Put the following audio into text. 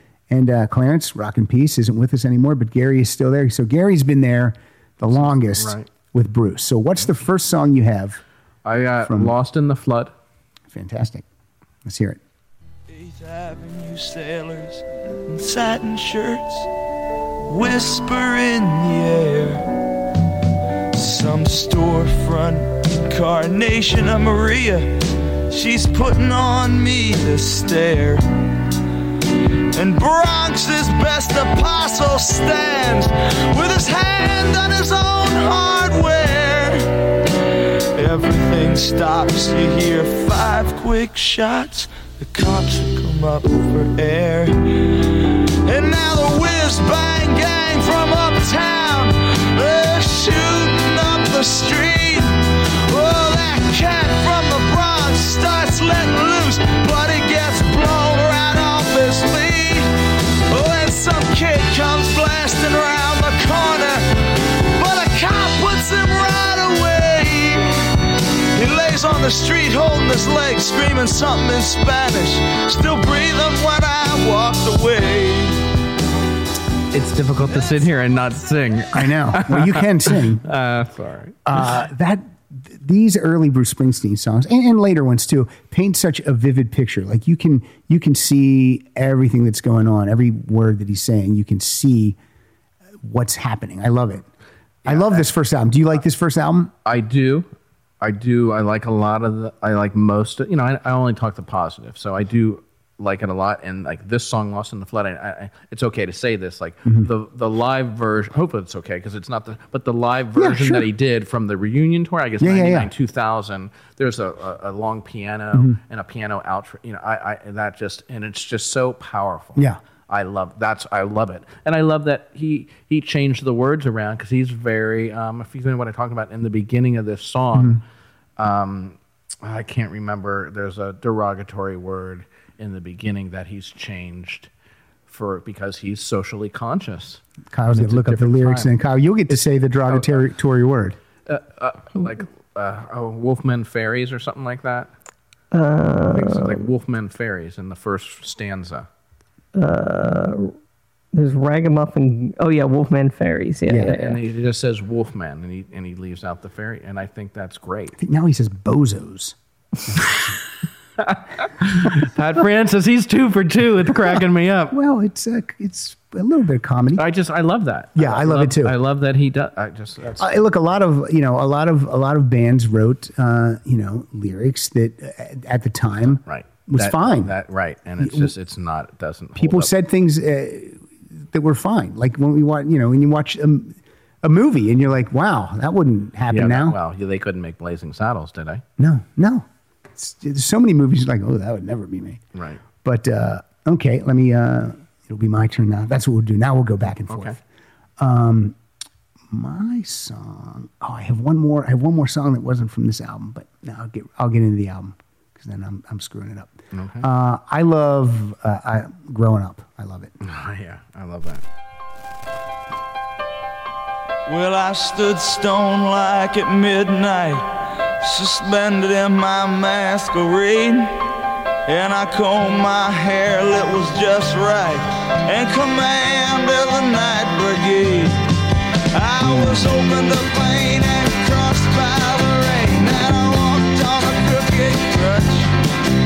and uh, Clarence Rock and Peace isn't with us anymore, but Gary is still there. So Gary's been there the longest Right. with Bruce. So what's the first song you have? i got From- lost in the flood Fantastic. Let's hear it. Eighth Fifth Avenue sailors in satin shirts whisper in the air. Some storefront carnation of Maria, she's putting on me the stare. And Bronx's best apostle stands with his hand on his own hardware. Everything stops, you hear five quick shots. The cops come up for air. And now the whiz bang gang from uptown, they're shooting up the street. Well, that cat from the Bronx starts letting loose, but he gets blown right off his feet. Well, then some kid comes blasting around the corner, but a cop puts him right away. He lays on the street holding his legs, screaming something in Spanish. Still breathing when I walked away. It's difficult to sit here and not sing. I know. Well, you can sing. Uh, sorry. Uh, that th- these early Bruce Springsteen songs and, and later ones too paint such a vivid picture. Like you can you can see everything that's going on, every word that he's saying. You can see what's happening. I love it. I love this first album. Do you like this first album? I do. I do. I like a lot of the. I like most. Of, you know, I, I only talk the positive, so I do like it a lot. And like this song, "Lost in the Flood," I, I, it's okay to say this. Like Mm-hmm. the the live version. Hopefully, it's okay because it's not the. But the live version sure. that he did from the reunion tour, I guess Yeah, yeah, yeah. ninety nine two thousand. There's a, a, a long piano and a piano outro. You know, I, I and that just and it's just so powerful. Yeah. I love that's I love it, and I love that he he changed the words around because he's very um, if you know what I talked about in the beginning of this song, um, I can't remember. There's a derogatory word in the beginning that he's changed for because he's socially conscious, Kyle's gonna It's a look up the different lyrics, time. and Kyle, you'll get to say the derogatory tory word. like uh, oh, Wolfman Fairies or something like that. I think it's Uh, like Wolfman Fairies in the first stanza. There's Ragamuffin. Oh yeah, Wolfman Fairies. Yeah, yeah, yeah. and he just says Wolfman, and he and he leaves out the fairy, and I think that's great. I think now he says bozos. Pat Francis, he's two for two. It's cracking me up. Well, it's a, it's a little bit of comedy. I just I love that. Yeah, I love it too. I love that he does. I just that's, Uh, look, a lot of you know, a lot of a lot of bands wrote uh, you know lyrics that uh, at the time right. was That- fine. That right, and it's just it's not it doesn't. hold people up. said things uh, that were fine. Like when we watch, you know, when you watch a, a movie and you're like, wow, that wouldn't happen yeah, now. Well, yeah, they couldn't make Blazing Saddles, did I? No, no. It's, there's so many movies like, oh, that would never be made. Right. But uh, okay, let me. Uh, it'll be my turn now. That's what we'll do. Now we'll go back and forth. Um, Okay. My song. Oh, I have one more. I have one more song that wasn't from this album, but now I'll get. I'll get into the album because then I'm I'm screwing it up. Uh, I love uh, I, growing up. I love it. yeah, I love that. Well, I stood stone like at midnight, suspended in my masquerade. And I combed my hair that was just right, and commanded the night brigade. I was open to pain and crossed by the rain, and I walked on a crooked crutch.